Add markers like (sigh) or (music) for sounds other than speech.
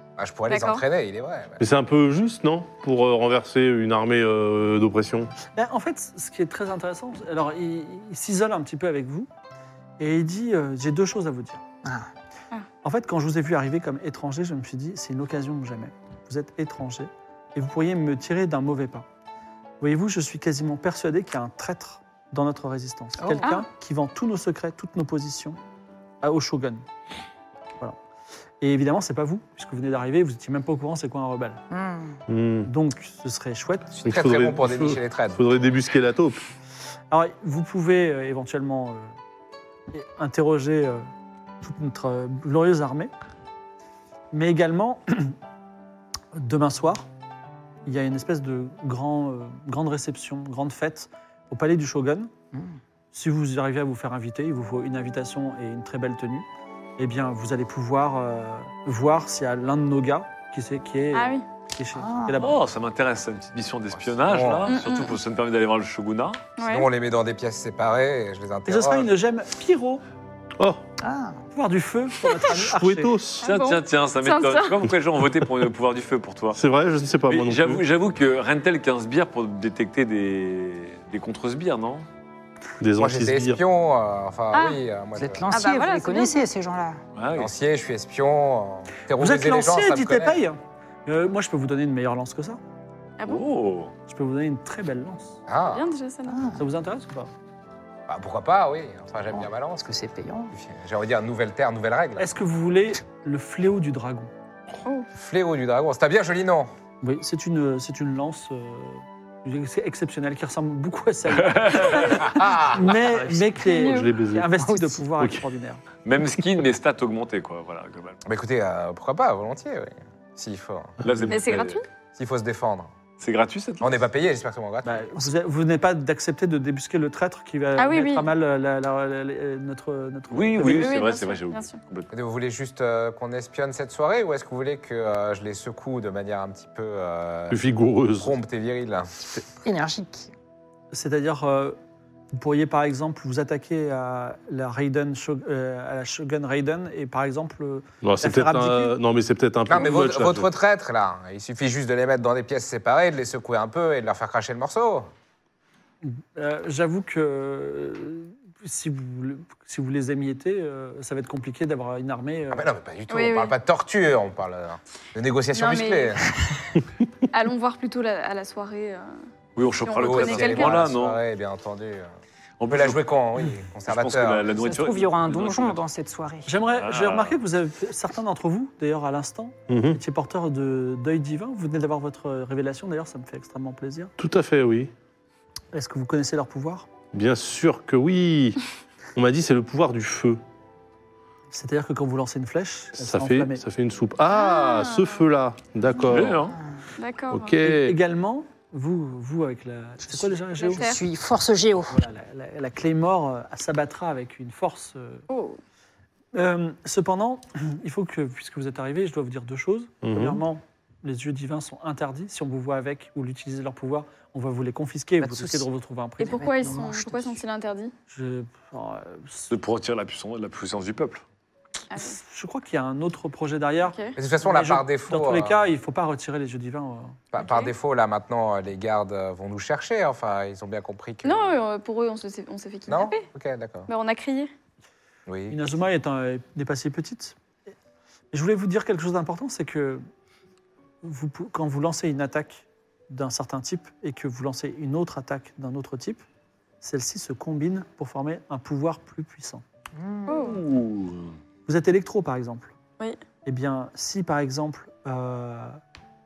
Ah, je pourrais les D'accord. entraîner, il est vrai. mais- Mais c'est un peu juste, non Pour euh, renverser une armée euh, d'oppression. Ben, en fait, ce qui est très intéressant, alors il, il s'isole un petit peu avec vous et il dit euh, J'ai deux choses à vous dire. Ah. Ah. En fait, quand je vous ai vu arriver comme étranger, je me suis dit C'est une occasion ou jamais. Vous êtes étranger et vous pourriez me tirer d'un mauvais pas. Voyez-vous, je suis quasiment persuadé qu'il y a un traître dans notre résistance. Oh. Quelqu'un qui vend tous nos secrets, toutes nos positions à- au shogun. Voilà. Et évidemment, c'est pas vous, puisque vous venez d'arriver, vous n'étiez même pas au courant c'est quoi un rebelle. Hmm. Hmm. Donc, ce serait chouette Je suis Il très faudrait- très bon pour il faut- dénicher les trades. Faudrait débusquer la taupe. Alors, vous pouvez euh, éventuellement euh, é- interroger euh, toute notre euh, glorieuse armée, mais également, (clears throat) demain soir, il y a une espèce de grand, euh, grande réception, grande fête au palais du Shogun. Mm. Si vous arrivez à vous faire inviter, il vous faut une invitation et une très belle tenue. Eh bien, vous allez pouvoir euh, voir s'il y a l'un de nos gars qui, c'est- qui est, Ah oui. qui est chez- Ah. qui est là-bas. Oh, ça m'intéresse, une petite mission d'espionnage, Oh. là. Mm, Surtout mm. Ah pour ça me permet d'aller voir le shogunat. Ouais. Sinon, on les met dans des pièces séparées et je les Et interroge. ce sera une gemme pyro, Oh, Ah, pouvoir du feu pour (laughs) notre ami Archer. Chouettos Tiens, bon tiens, tiens, ça Tiens, m'étonne. ça. Je sais pas pourquoi les gens ont voté pour le pouvoir du feu pour toi. C'est vrai, je ne sais pas Mais moi non J'avoue, plus. j'avoue que Rentel 15 bières pour détecter des, des contre-sbires, non Des Moi, j'étais anti-sbires. espion. euh, enfin, Ah. oui. euh, moi, vous êtes je- lancier, Ah bah voilà, vous les c'est connaissez, ces gens-là. Ah oui. lancier, je suis espion. euh, Vous terroriser êtes les gens, lancé, ça me dit connaît. Tepaille Euh, Moi, je peux vous donner une meilleure lance que ça. Ah bon Oh Je peux vous donner une très belle lance. Ah, Bien déjà ça. non Ça vous intéresse ou pas bah, pourquoi pas, oui. Enfin, j'aime bien ma lance. Est-ce que c'est payant J'ai envie de dire nouvelle terre, nouvelle règle. Est-ce que vous voulez le fléau du dragon Fléau du dragon, c'est un bien joli nom. Oui, c'est une, c'est une lance euh, c'est exceptionnelle qui ressemble beaucoup à celle (laughs) Ah mais, mais qui est, Je l'ai baisé. qui est investie de Aussi. pouvoir Ok. extraordinaire. Même skin, mais stats augmentées, quoi. Voilà, globalement. Bah écoutez, euh, pourquoi pas, volontiers, oui. S'il faut, Là, Mais c'est gratuit s'il faut se défendre. C'est gratuit, cette On n'est pas payé, j'espère que c'est mon gratuit. Bah, vous êtes- vous venez pas d'accepter de débusquer le traître qui va Ah oui, mettre oui. à mal euh, la- la- la- la- notre, notre. euh, Oui, notre- oui, Oui, c'est vrai, oui, bien c'est vrai, sûr, j'ai oublié. bien sûr. Complètement. Écoutez, Vous voulez juste euh, qu'on espionne cette soirée ou est-ce que vous voulez que euh, je les secoue de manière un petit peu euh, Vigoureuse. prompte et virile Énergique. C'est-à-dire, euh, vous pourriez par exemple vous attaquer à la Raiden, Shog- euh, à la Shogun Raiden et par exemple, euh, Non, c'est La faire peut-être un... abdiquer non, mais c'est peut-être un peu. Non, mais too much, votre, là. votre traître, là, il suffit juste de les mettre dans des pièces séparées, de les secouer un peu et de leur faire cracher le morceau. euh, j'avoue que euh, si vous, le- si vous les émiettez, euh, ça va être compliqué d'avoir une armée. euh, Ah, bah non, mais pas du tout. Oui, on oui. parle pas de torture, on parle euh, de négociations Non, mais- musclées. Ah, Allons voir plutôt la- à la soirée. euh. Oui, on chopera on le le Oh, traître connaît si à elle ce est quelqu'un. dans la moment-là, non soirée, bien entendu. On On peut la jouer quand Oui, Je pense que la, conservateur. la Ça se nourriture. trouve, il y aura un la nourriture- donjon dans cette soirée. J'aimerais, Ah. j'ai remarqué que vous avez, certains d'entre vous, d'ailleurs à l'instant, Mhm. étiez porteurs de deuil divin. Vous venez d'avoir votre euh, révélation, d'ailleurs, ça me fait extrêmement plaisir. Tout à fait, oui. Est-ce que vous connaissez leur pouvoir Bien sûr que (laughs) oui. On m'a dit c'est le pouvoir du feu. C'est-à-dire que quand vous lancez une flèche, elle Ça s'est fait, enflammée. ça fait une soupe. Ah, Ah. ce feu-là. D'accord. Oui, hein. D'accord. Ok. Et également, vous, vous avec la. C'est quoi déjà, Géo La Je terre. suis force géo. Voilà, la, la, la Claymore euh, s'abattra avec une force. euh. Oh. Euh, cependant, (clears throat) il faut que, puisque vous êtes arrivé, je dois vous dire deux choses. Mhm. Premièrement, les yeux divins sont interdits. Si on vous voit avec ou l'utilisez leur pouvoir, on va vous les confisquer et Pas de vous risquez de souci. vous retrouver un Et prix. pourquoi ils Non, sont, je te pourquoi suis. sont-ils interdits Je, alors, euh, C'est pour retirer la puissance, la puissance du peuple. Ah oui, je crois qu'il y a un autre projet derrière. ok. Mais de toute façon, là, Mais je- par défaut. Dans tous les euh, cas, il ne faut pas retirer les yeux divins. euh. Par, par Ok. défaut, là, maintenant, euh, les gardes euh, vont nous chercher. Enfin, ils ont bien compris que. Non, euh, pour eux, on se s'est- on s'est fait Non kidnapper. Ok, d'accord. Mais on a crié. Oui. Inazuma est un, n'est pas si petite. Et je voulais vous dire quelque chose d'important, c'est que vous, pou- quand vous lancez une attaque d'un certain type et que vous lancez une autre attaque d'un autre type, celles-ci se combinent pour former un pouvoir plus puissant. Oh. Ouh. Vous êtes électro, par exemple. Oui. Eh bien, si, par exemple, euh,